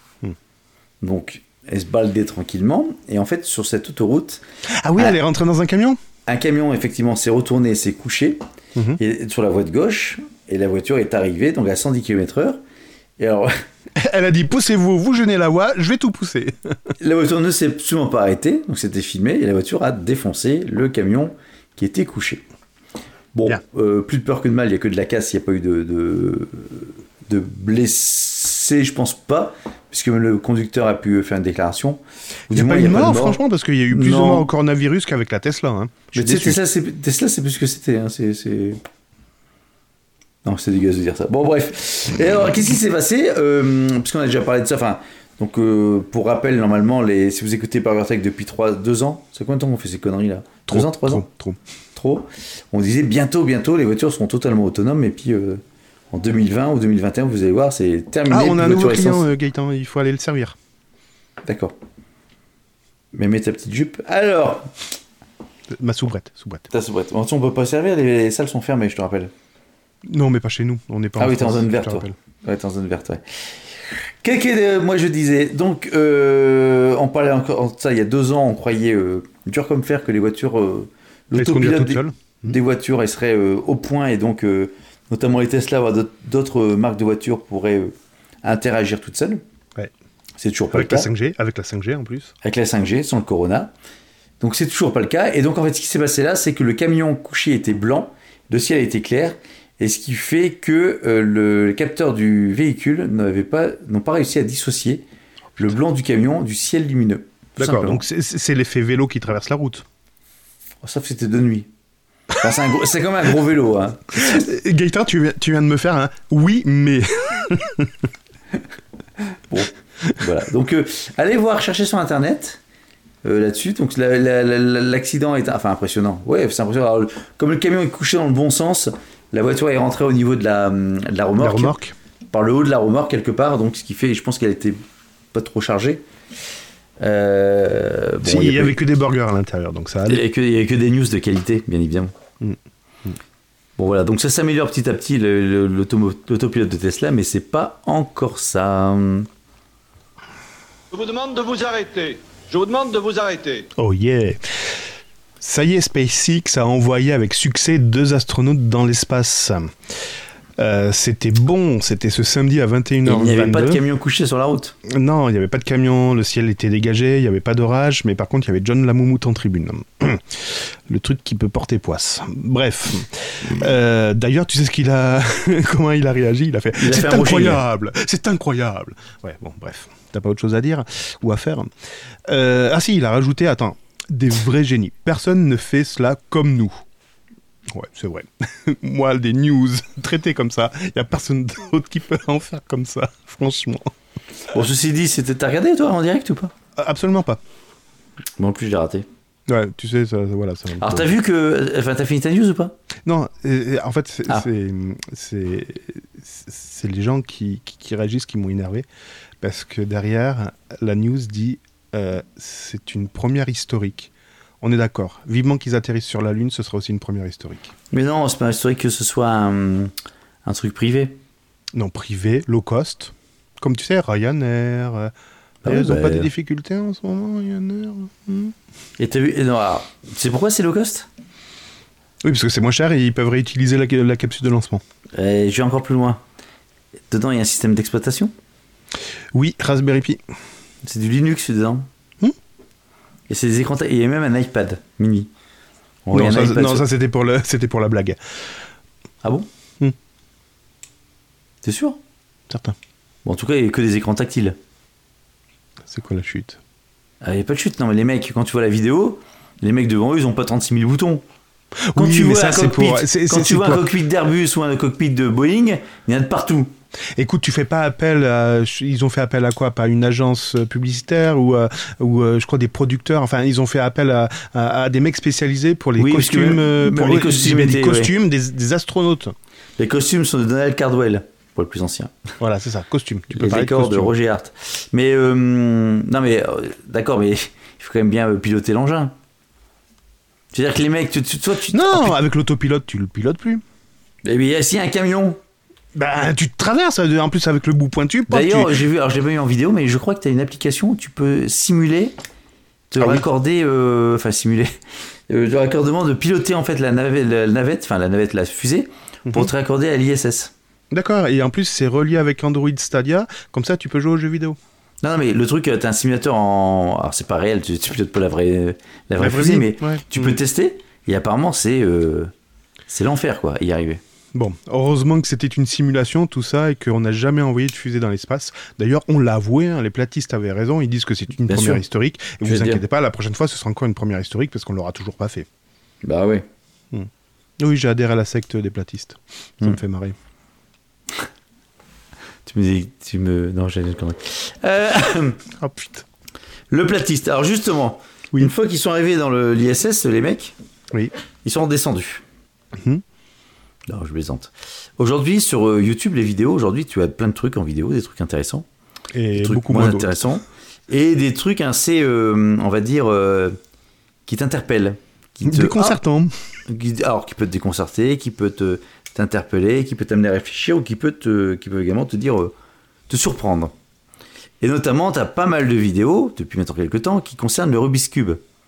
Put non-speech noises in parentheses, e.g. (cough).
Hmm. Donc, elle se baladait tranquillement. Et en fait, sur cette autoroute, Ah oui, Ah. elle est rentrée dans un camion (laughs) un camion, effectivement, s'est retourné et s'est couché Mhm. et, sur la voie de gauche. Et la voiture est arrivée, donc à 110 km/h. Et alors, (laughs) Elle a dit poussez-vous, vous gênez la voie, je vais tout pousser. la voiture ne s'est absolument pas arrêtée. Donc, c'était filmé. Et la voiture a défoncé le camion qui était couché. Bon, Bien. euh, plus de peur que de mal. Il n'y a que de la casse. Il n'y a pas eu de, de, de blessés, je pense pas. Puisque le conducteur a pu faire une déclaration. Ou du Il n'y a moins, pas il eu y mort, de franchement, parce qu'il y a eu plus de Non. morts au coronavirus qu'avec la Tesla. hein. Je Mais suis tu sais, déçu. Tesla, c'est Tesla, c'est plus ce que c'était. hein, C'est, c'est- Non, c'est dégueulasse de dire ça. Bon, bref. Et alors, qu'est-ce qui s'est passé Euh, Puisqu'on a déjà parlé de ça. Enfin, donc, euh, pour rappel, normalement, les... si vous écoutez Burger Tech depuis 3... 2 ans, c'est combien de temps qu'on fait ces conneries là 2 ans, 3 trop, ans trop. Trop. On disait bientôt, bientôt, les voitures seront totalement autonomes. Et puis, euh, en 2020 ou 2021, vous allez voir, c'est terminé. Ah, on plus a un de nouveau voiture client, essence. euh, Gaëtan, il faut aller le servir. D'accord. Mais mets ta petite jupe. Alors, Euh, Ma soubrette, soubrette. ta soubrette. En dessous, on peut pas servir, les- les salles sont fermées, je te rappelle. Non, mais pas chez nous, on n'est pas Ah en oui, t'es en France, zone je verte, te toi. rappelle. Ouais, t'es en zone verte, ouais. Quel qu'est- euh, moi je disais, donc euh, on parlait encore de ça il y a deux ans, on croyait euh, dur comme fer que les voitures, euh, Elle se conduit l'autopilote toute des, seule. des voitures, elles seraient euh, au point et donc euh, notamment les Tesla, voire d'autres- d'autres euh, marques de voitures pourraient euh, interagir toutes seules. Ouais. C'est toujours pas Avec le la cas 5G, avec la 5G en plus. avec la 5G, sans le corona. Donc c'est toujours pas le cas. Et donc en fait, ce qui s'est passé là, c'est que le camion couché était blanc, le ciel était clair, et ce qui fait que euh, le capteur du véhicule n'avait pas, n'ont pas réussi à dissocier le blanc du camion du ciel lumineux. Tout D'accord, simplement. Oh, donc c'est- c'est c'est l'effet vélo qui traverse la route. sauf que c'était de nuit. Enfin, c'est un gros- c'est comme un gros vélo. hein. Euh, Gaëtan, tu, viens- tu viens de me faire un oui, mais. Voilà. Donc, euh, allez voir, chercher sur internet euh, là-dessus. Donc, la- la- la- la- l'accident est enfin impressionnant. Ouais, c'est impressionnant. Alors, le- comme le camion est couché dans le bon sens, la voiture est rentrée au niveau de la, hum, de la remorque, La remorque. par le haut de la remorque quelque part. Donc, ce qui fait, je pense qu'elle était pas trop chargée. Euh, bon, Si, il il y n'y a pas- avait que des burgers à l'intérieur, donc ça il n'y allait. avait, que- il y avait que des news de qualité, bien évidemment. Mm. Bon voilà, donc ça s'améliore petit à petit le- le- l'automo- l'autopilote de Tesla, mais c'est pas encore ça. Je vous demande de vous arrêter. Je vous demande de vous arrêter. Oh yeah Ça y est, SpaceX a envoyé avec succès deux astronautes dans l'espace. Euh, c'était bon, c'était ce samedi à 21h22. Il n'y avait pas de camion couché sur la route. Non, il n'y avait pas de camion, le ciel était dégagé, il n'y avait pas d'orage, mais par contre, il y avait John Lamoumout en tribune. (clears throat) Le truc qui peut porter poisse. Bref. Euh, D'ailleurs, tu sais ce qu'il a. (laughs) Comment il a réagi Il a fait. Il a fait C'est un rougir. incroyable C'est incroyable Ouais, bon, bref. T'as pas autre chose à dire ou à faire Euh, Ah si, il a rajouté Attends, des vrais génies. Personne ne fait cela comme nous. Ouais, c'est vrai. (laughs) Moi, des news (laughs) traitées comme ça, il n'y a personne (laughs) d'autre qui peut en faire comme ça, franchement. Bon, ceci dit, c'était t'as regardé toi en direct ou pas Absolument pas. Bon, en plus, j'ai raté. Ouais, tu sais, ça, ça- voilà. Ça, Alors, t'as vu que. Enfin, t'as fini ta news ou pas Non, euh, en fait, c'est Ah. c'est- c'est c'est les gens qui, qui, qui réagissent qui m'ont énervé parce que derrière la news dit euh, c'est une première historique. On est d'accord. Vivement qu'ils atterrissent sur la lune, ce sera aussi une première historique. Mais non, c'est pas historique que ce soit un, un truc privé. Non, privé, low cost. Comme tu sais, Ryanair. euh, Ah ils ouais, n'ont bah, pas des euh. difficultés en ce moment, Ryanair. hmm. Et t'as vu. et non, alors, tu sais pourquoi c'est low cost Oui, parce que c'est moins cher et ils peuvent réutiliser la, la capsule de lancement. Euh, Je vais encore plus loin. Dedans, il y a un système d'exploitation. Oui, Raspberry Pi. C'est du Linux dedans. Hmm. Et c'est des écrans. ta- et Il y a même un iPad mini. On non, voit un ça, iPad non, sur- ça, c'était pour, le- (laughs) c'était pour la blague. Ah bon Hmm. T'es sûr Certain. Bon, en tout cas, il n'y a que des écrans tactiles. C'est quoi la chute Il n'y Ah, a pas de chute. Non, mais les mecs, quand tu vois la vidéo, les mecs devant eux, ils ont pas 36 000 boutons. Quand Oui, tu mais vois ça, un c'est cockpit, pour- c'est- quand c'est- tu c'est vois un pour- cockpit d'Airbus ou un cockpit de Boeing, il y en a de partout. Écoute, tu fais pas appel à. Ils ont fait appel à quoi Pas une agence euh, publicitaire ou, euh, ou euh, je crois des producteurs. Enfin, ils ont fait appel à, à- à des mecs spécialisés pour les Oui, parce que- costumes, euh, mais pour oui, les costumes des étaient, costumes des, des astronautes. Les costumes sont de Donald Cardwell, pour le plus ancien. Voilà, c'est ça, costumes. Tu peux les parler de décors de, costumes. Roger Hart. Mais euh, non, mais euh, d'accord, mais (laughs) il faut quand même bien euh, piloter l'engin. C'est-à-dire que les mecs, tu, tu- toi, tu. Non, avec l'autopilote, tu le pilotes plus. Eh bien, s'il y a un camion. Bah, tu te traverses. En plus, avec le bout pointu. pop, D'ailleurs, tu- j'ai vu, alors je l'ai pas eu en vidéo, mais je crois que tu as une application où tu peux simuler, te Ah oui. raccorder, euh, enfin simuler, (laughs) euh, le raccordement de piloter en fait la navette, la navette, enfin la navette, la fusée, pour te raccorder à l'ISS. D'accord. Et en plus, c'est relié avec Android Stadia. Comme ça, tu peux jouer aux jeux vidéo. Non, non, mais le truc, euh, t'as un simulateur en. Alors, c'est pas réel, tu, tu pilotes pas la vraie, la vraie Mhm. vraie fusée, vie, mais ouais. tu Mm. peux tester. Et apparemment, c'est. euh, c'est l'enfer, quoi, y arriver. Bon, heureusement que c'était une simulation, tout ça, et qu'on n'a jamais envoyé de fusée dans l'espace. D'ailleurs, on l'a avoué, hein, les platistes avaient raison, ils disent que c'est une Bien première sûr. historique. Je Et veux vous dire. inquiétez pas, la prochaine fois, ce sera encore une première historique parce qu'on l'aura toujours pas fait. Bah oui. Oui, j'ai adhéré à la secte des platistes. Ça Hmm. me fait marrer. Tu me dis. Tu me... Non, j'ai une connerie. Euh, (laughs) Ah putain. le platiste. Alors, justement, Oui. une fois qu'ils sont arrivés dans le- l'ISS, les mecs, Oui. ils sont descendus. Mhm. Non, je plaisante. Aujourd'hui, sur euh, YouTube, les vidéos, aujourd'hui, tu as plein de trucs en vidéo, des trucs intéressants. Et des trucs beaucoup moins, moins d'autres. intéressants et des trucs assez euh, on va dire euh, qui t'interpellent qui te- Déconcertant. Ah, qui- alors qui peut te déconcerter qui peut te t'interpeller qui peut t'amener à réfléchir ou qui peut te qui peut également te dire euh, te surprendre et notamment tu as pas mal de vidéos depuis maintenant quelques temps qui concernent le Rubik's Cube